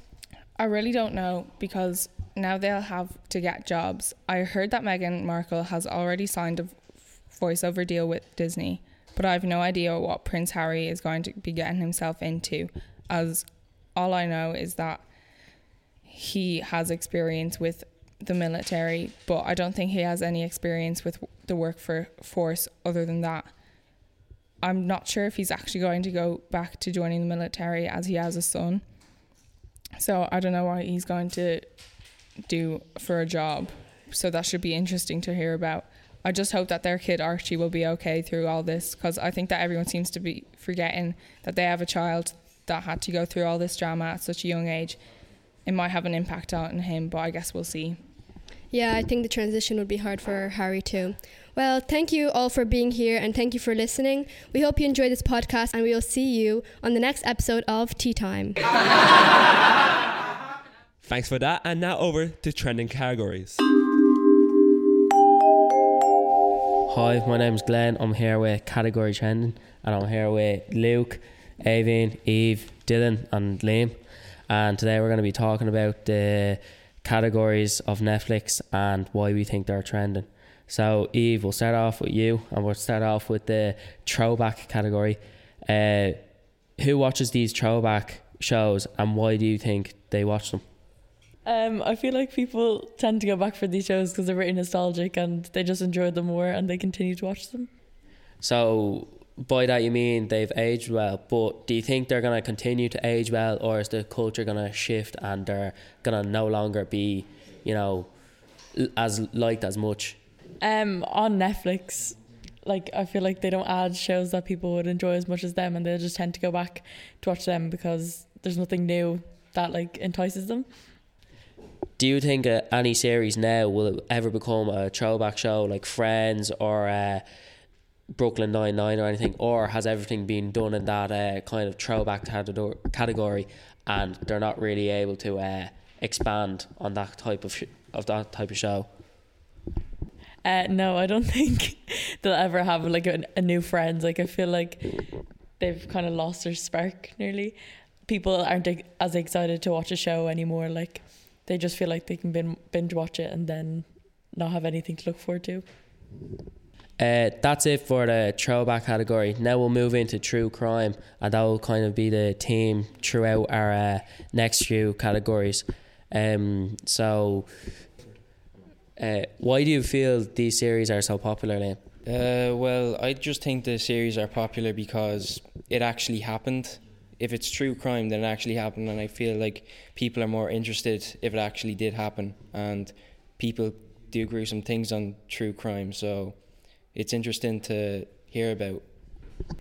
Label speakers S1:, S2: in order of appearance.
S1: I really don't know because now they'll have to get jobs. I heard that Meghan Markle has already signed a voiceover deal with Disney, but I have no idea what Prince Harry is going to be getting himself into, as all I know is that he has experience with the military, but I don't think he has any experience with the workforce other than that. I'm not sure if he's actually going to go back to joining the military as he has a son. So I don't know what he's going to do for a job. So that should be interesting to hear about. I just hope that their kid Archie will be okay through all this because I think that everyone seems to be forgetting that they have a child that had to go through all this drama at such a young age. It might have an impact on him, but I guess we'll see.
S2: Yeah, I think the transition would be hard for Harry too. Well, thank you all for being here and thank you for listening. We hope you enjoyed this podcast and we will see you on the next episode of Tea Time.
S3: Thanks for that. And now over to trending categories.
S4: Hi, my name's Glenn. I'm here with Category Trending and I'm here with Luke, Avine, Eve, Dylan, and Liam. And today we're going to be talking about the categories of Netflix and why we think they're trending. So, Eve, we'll start off with you and we'll start off with the throwback category. Uh, who watches these throwback shows and why do you think they watch them?
S5: Um, I feel like people tend to go back for these shows because they're very nostalgic and they just enjoy them more and they continue to watch them.
S4: So, by that you mean they've aged well, but do you think they're going to continue to age well or is the culture going to shift and they're going to no longer be, you know, as liked as much?
S5: Um, on Netflix, like I feel like they don't add shows that people would enjoy as much as them, and they just tend to go back to watch them because there's nothing new that like entices them.
S4: Do you think uh, any series now will ever become a throwback show like Friends or uh, Brooklyn Nine Nine or anything, or has everything been done in that uh, kind of throwback category, and they're not really able to uh, expand on that type of sh- of that type of show?
S5: Uh, no, I don't think they'll ever have like a, a new friends. Like I feel like they've kind of lost their spark nearly. People aren't as excited to watch a show anymore. Like they just feel like they can bin- binge watch it and then not have anything to look forward to.
S4: Uh, that's it for the throwback category. Now we'll move into true crime, and that will kind of be the theme throughout our uh, next few categories. Um, so uh, why do you feel these series are so popular, Liam?
S6: Uh, well, I just think the series are popular because it actually happened. If it's true crime, then it actually happened, and I feel like people are more interested if it actually did happen. And people do gruesome things on true crime, so it's interesting to hear about.